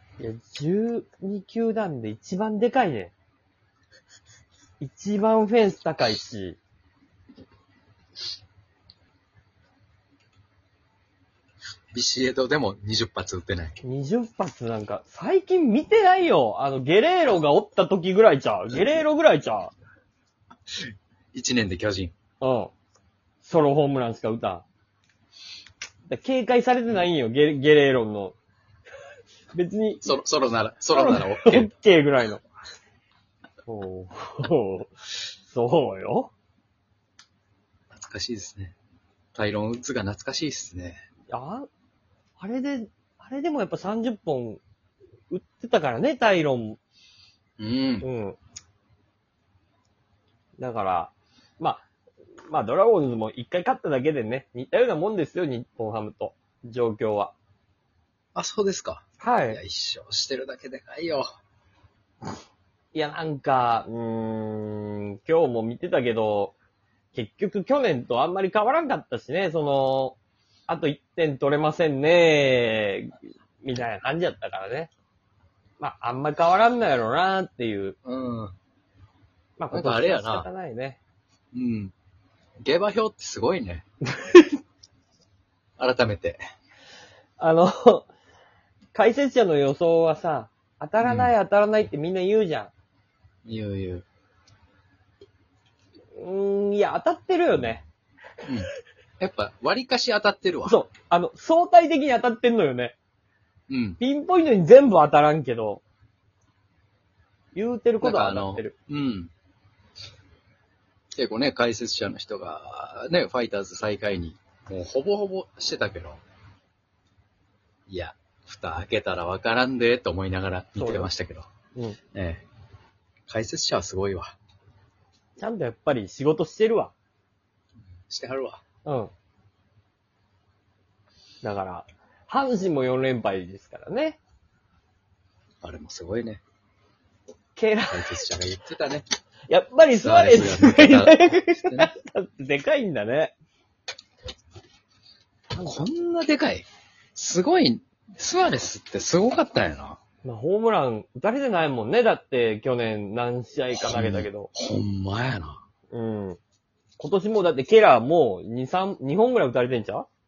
いや、12球団で一番でかいね。一番フェンス高いし。ビシエドでも20発打ってない。 20発なんか、最近見てないよ。あの、ゲレーロがおった時ぐらいちゃう。ゲレーロぐらいちゃ1年で巨人。う。うん。ソロホームランしか打たん。だから警戒されてないんよ、ゲゲレーロの。別に、ソロ、ソロなら、ソロならオ OK ッ。ケーぐらいの。おーそうよ。懐かしいですね。タイロン・ウッズが懐かしいですね。あ、あれで、あれでもやっぱ30本売ってたからね、タイロン。うう。んん。だから、まあ、まあドラゴンズも一回勝っただけでね、似たようなもんですよ、日本ハムと。状況は。あ、そうですか。はいや、一生してるだけでかいよ。いや、なんか、うーん、今日も見てたけど、結局去年とあんまり変わらんかったしね、その、あと1点取れませんね、みたいな感じやったからね。まあ、あんま変わらんのやろうなっていう。うん。まあ、なんかあれやな今年は仕方ないね。うん。下馬評ってすごいね。改めて。あの、 解説者の予想はさ、当たらない当たらないってみんな言うじゃ言う言う。ん。うーん、いや、当たってるよね。うん。やっぱ、割かし当たってるわ。そう。あの、相対的に当たってんのよね。う。うん。ピンポイントに全部当たらんけど、言うてることは当たってる。うん。結構ね、解説者の人が、ね、ファイターズ最下位に、もうほぼほぼしてたけど、いや、蓋開けたらわからんで、と思いながら見てましたけど。うん。ええ。解説者はすごいわ。ちゃんとやっぱり仕事してるわ。してはるわ。うん。だから、阪神も4連敗ですからね。あれもすごいね。ケラ、解説者が言ってたね。やっぱりスアレスがいなく なったってでかいんだね。こんなでかい。すごい、スアレスってすごかったんやな。まあ、ホームラン打たれてないもんね。だって、去年何試合か投げたけど。ほんまやな。うん。今年もうだってケラーもう2、3、2本ぐらい打たれてんちゃ